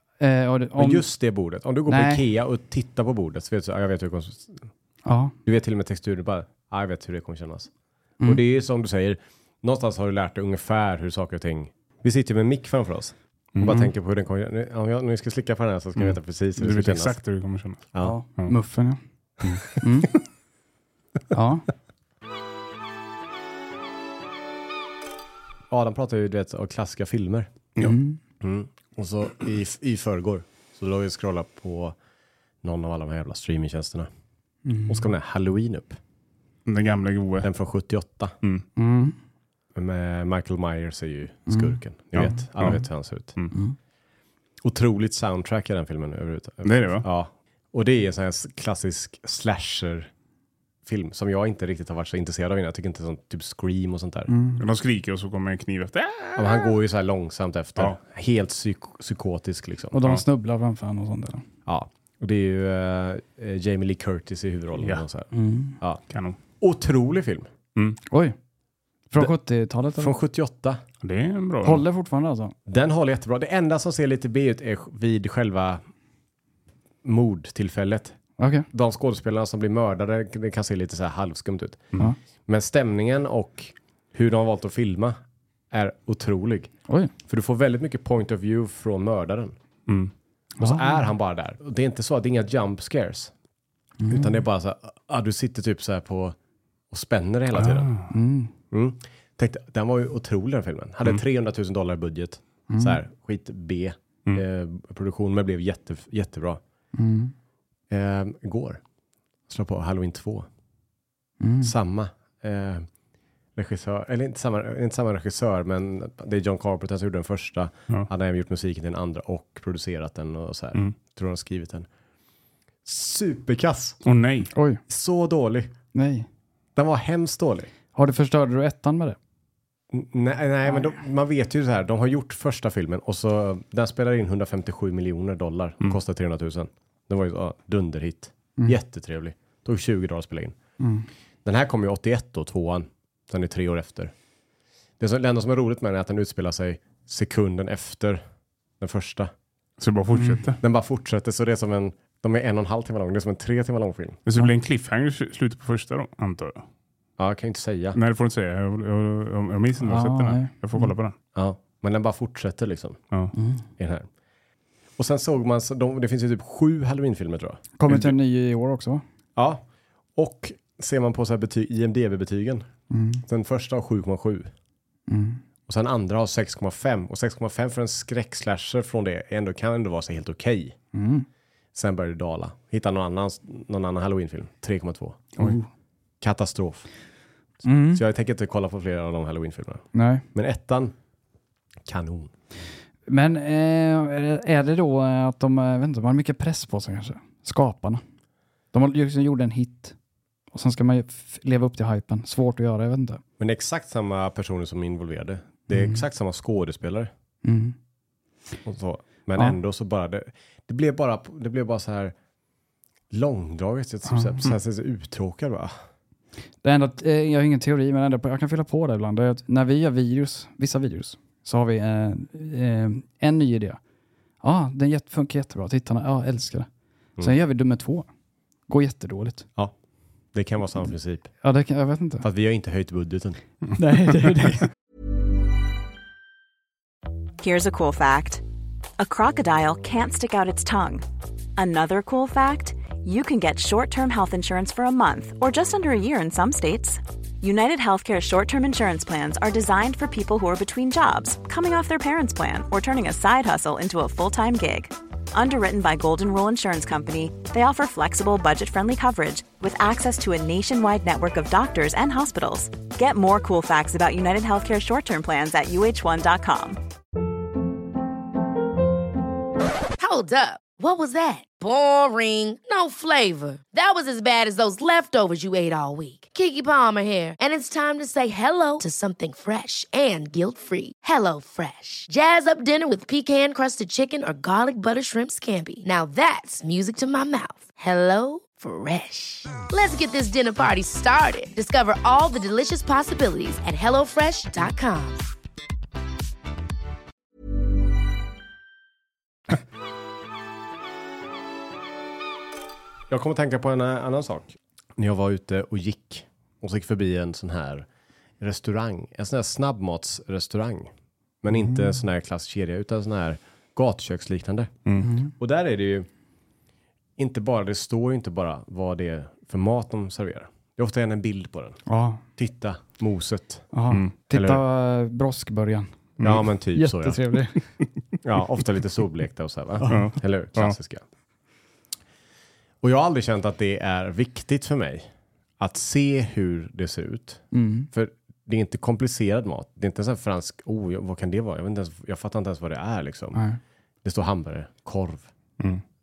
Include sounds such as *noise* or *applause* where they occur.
Eh, och det, om, Alltså, Men just det bordet. Om du går Nej. på Ikea och tittar på bordet så vet du, ja, jag vet hur det kommer, ja, du vet till och med texturen bara, ja, jag vet hur det kommer kännas. Mm. Och det är ju som du säger, någonstans har du lärt dig ungefär hur saker och ting, vi sitter ju med en mick framför oss. Och Mm. bara tänker på hur den kommer, nu- om jag nu ska slicka på den här så ska jag Mm. veta precis hur Du det vet ska kännas. exakt hur det kommer kännas. Ja. ja. muffen ja. Mm. ja. Adam pratar ju du vet, om klassiska filmer. Mm. Mm. Och så i, i förrgår så låg jag och scrollade på någon av alla de här jävla streamingtjänsterna. Mm. Och så kom den här Halloween upp. Den gamla gode. Den från 78. Mm. Mm. Med Michael Myers är ju skurken. Ni Ja. vet, alla Ja. vet hur han ser ut. Mm. Mm. Otroligt soundtrack i den filmen överhuvudtaget. Det är det va? Ja. Och det är en sån här klassisk slasher-film som jag inte riktigt har varit så intresserad av innan. Jag tycker inte sånt typ Scream och sånt där. Mm. Mm. De skriker och så kommer en kniv efter. Ah! Ja, men han går ju så här långsamt efter. Ja. Helt psyk- psykotisk liksom. Och de Ja. snubblar framför honom och sånt där. Ja, och det är ju eh, eh, Jamie Lee Curtis i huvudrollen. Ja. Och så här. Mm. Kanon. Otrolig film. Oj. Från Det- 70-talet? eller? Från 78. Det är en bra. Håller fortfarande alltså? Den håller jättebra. Det enda som ser lite B ut är sj- vid själva mordtillfället. Okej. De skådespelarna som blir mördade, det kan se lite så här halvskumt ut. Ja. Men stämningen och hur de har valt att filma är otrolig. Oj. För du får väldigt mycket point of view från mördaren. Mm. Och så Ah. är han bara där. Och det är inte så att det är inga jump scares. Mm. Utan det är bara så här, ah, du sitter typ så här på och spänner hela tiden. Mm. Mm. Tänkte, den var ju otrolig den filmen. Hade 300 000 dollar i budget. Mm. Så här, skit B. Eh, produktion, men blev jätte, jättebra. Mm. Eh, igår, slå på Halloween 2. Mm. Samma eh, regissör, eller inte samma, inte samma regissör, men det är John Carpenter som gjorde den första. Ja. Han har även gjort musiken till den andra och producerat den och så här. Mm. Tror han har skrivit den. Superkass! Åh nej. Oj. Så dålig. Nej. Den var hemskt dålig. Har du förstörde du ettan med det? N- Nej, nej men de, man vet ju så här. De har gjort första filmen och så den spelar in 157 miljoner dollar. Kostar 300 000. Den var ju ja, dunderhit. Jättetrevlig. Tog 20 dagar att spela in. Den här kom ju 81 då, tvåan. Den är tre år efter. Det, som, det enda som är roligt med den är att den utspelar sig sekunden efter den första. Så det bara Mm. fortsätter. Den bara fortsätter så det är som en, de är en och en halv timme lång. Det är som en tre timmar lång film. Men Så det blir en cliffhanger i slutet på första då, antar jag. Ja, jag kan ju inte säga. Nej, det får du inte säga. Jag, jag, jag, jag minns inte om jag Ah, har sett den nej. Mm. här. Jag får kolla på den. Ja, men den bara fortsätter liksom. Ja. I den här. Och sen såg man, så de, det finns ju typ sju Halloween-filmer tror jag. Kommer till en ny i år också va? Ja, och ser man på så här betyg, IMDB-betygen. Mm. Den första har 7,7. Och sen andra har 6,5. Och 6,5 för en skräckslasher från det är ändå, kan ändå vara så helt okej. Mm. Sen börjar det dala. Hitta någon annan, någon annan Halloween-film. 3,2. Oj. Katastrof. Mm. Så jag tänker inte kolla på flera av de Halloween-filmerna. Nej. Men ettan, kanon. Men eh, är det- är det då eh, att de, eh, jag vet inte, de har mycket press på sig kanske? Skaparna. De har liksom gjort en hit. Och sen ska man ju f- leva upp till hypen. Svårt att göra, jag vet inte. Men det är exakt samma personer som är involverade. Det är exakt samma skådespelare. Mm. Och så. Men Ja. ändå så bara det, det blev bara, det blev bara så här långdraget. Jag typ så här, så här, så här, så uttråkad bara. Det enda, eh, jag har ingen teori, men ändå, jag kan fylla på det ibland. Det är att när vi gör videos, vissa videos, så har vi eh, eh, en ny idé. Ja, ah, den jätte- funkar jättebra. Tittarna, ja, älskar det. Mm. Sen gör vi nummer två. Går jättedåligt. Ja, det kan vara samma princip. Ja, det kan, jag vet inte. För att vi har inte höjt budgeten. *laughs* Nej, det är *laughs* det. Here's a cool fact a crocodile can't stick out its tongue. Another cool fact you can get short term health insurance for a month or just under a year in some states. United Healthcare short term insurance plans are designed for people who are between jobs, coming off their parents' plan, or turning a side hustle into a full time gig. Underwritten by Golden Rule Insurance Company, they offer flexible, budget friendly coverage with access to a nationwide network of doctors and hospitals. Get more cool facts about United Healthcare short term plans at uh1.com. Hold up. What was that? Boring. No flavor. That was as bad as those leftovers you ate all week. Kiki Palmer here, and it's time to say hello to something fresh and guilt-free. Hello Fresh. Jazz up dinner with pecan-crusted chicken or garlic butter shrimp scampi. Now that's music to my mouth. Hello Fresh. Let's get this dinner party started. Discover all the delicious possibilities at hellofresh.com. Jag kommer att tänka på en eh, annan sak. När jag var ute och gick och så gick förbi en sån här restaurang, en sån här snabbmatsrestaurang. Men inte en sån här klassisk kedja utan sån här gatuköksliknande. Och där är det ju inte bara, det står ju inte bara vad det är för mat de serverar. Det är ofta en bild på den. Ja. Titta, moset. Aha. Mm. Titta eh, broskbörjan. Ja men typ så ja. *laughs* Jättetrevlig. Ja, ofta lite solblekta och så här, va? Mm. Ja. Eller hur? Klassiska. Och jag har aldrig känt att det är viktigt för mig att se hur det ser ut. Mm. För det är inte komplicerad mat. Det är inte så här fransk, oh, jag- vad kan det vara? Jag, vet inte ens, jag fattar inte ens vad det är liksom. Nej. Det står hamburgare, korv, Mm.